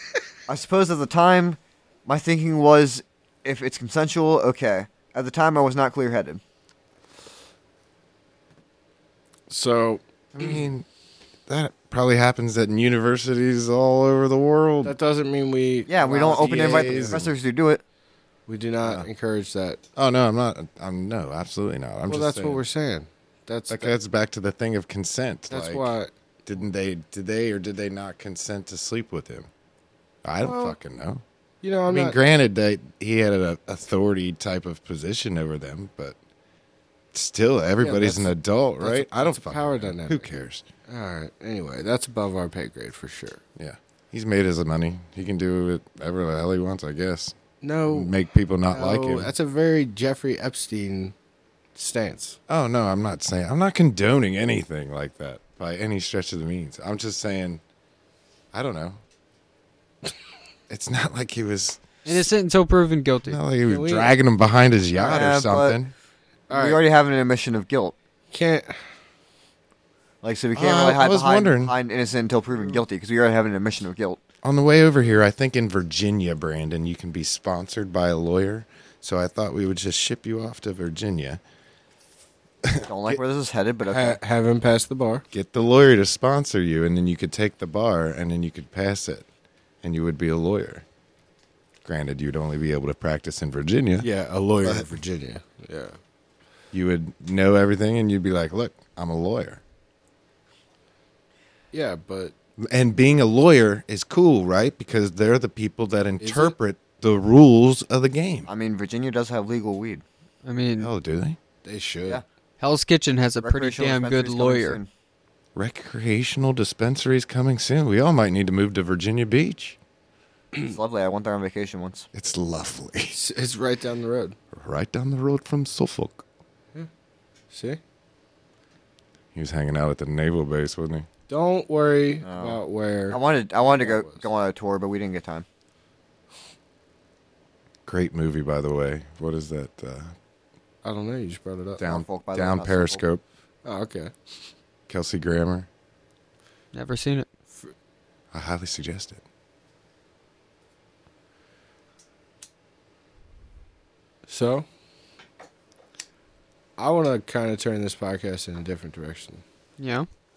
I suppose at the time, my thinking was, if it's consensual, okay. At the time, I was not clear-headed. So I mean, that probably happens at universities all over the world. that doesn't mean we. Yeah, we don't allow open invite the DAs and- professors to do it. We do not encourage that. oh no, I'm not. I'm no, absolutely not. I'm well, just. that's saying. what we're saying. That's Like that- that's back to the thing of consent. that's like, why. didn't they? Did they or did they not consent to sleep with him? I don't fucking know. You know, I I'm mean, not, granted that he had an authority type of position over them, but still, everybody's an that's- adult, that's a- right? I I don't that's a fucking power know. Who dynamic. cares? All right. Anyway, that's above our pay grade for sure. Yeah, he's made his money. He can do whatever the hell he wants, I guess. No, Make people not no, like him. That's a very Jeffrey Epstein stance. Oh no, I'm not saying I'm not condoning anything like that by any stretch of the means. I'm just saying I don't know. it's not like he was Innocent until proven guilty. not like he was we- dragging him behind his yacht Yeah, or but- something. All right. We already have an admission of guilt. Can't. Like, so we can't Uh, really I hide was behind, wondering. behind innocent until proven guilty because we already have an admission of guilt. On the way over here, I think in Virginia, Brandon, you can be sponsored by a lawyer. So I thought we would just ship you off to Virginia. Don't like where this is headed, Uh, but okay. Ha- have him pass the bar. Get the lawyer to sponsor you and then you could take the bar and then you could pass it and you would be a lawyer. Granted, you'd only be able to practice in Virginia. Yeah, a lawyer in Virginia. Yeah. you would know everything and you'd be like, look, I'm a lawyer. Yeah, but And being a lawyer is cool, right? Because they're the people that interpret the rules of the game. I mean, Virginia does have legal weed. I mean, Oh, do they? they should. Yeah. Hell's Kitchen has a pretty Recreational damn good dispensaries coming lawyer. soon. Recreational dispensaries coming soon. We all might need to move to Virginia Beach. It's lovely. I went there on vacation once. It's lovely. It's, it's right down the road. Right down the road from Suffolk. See? He was hanging out at the naval base, wasn't he? Don't worry about where. I wanted I wanted to go go on a tour, but we didn't get time. Great movie, by the way. What is that? Uh, I don't know. You just brought it up. down Suffolk, by the way, down not Suffolk. Periscope. Oh, okay. Kelsey Grammer. Never seen it. I highly suggest it. So, I want to kind of turn this podcast in a different direction. Yeah.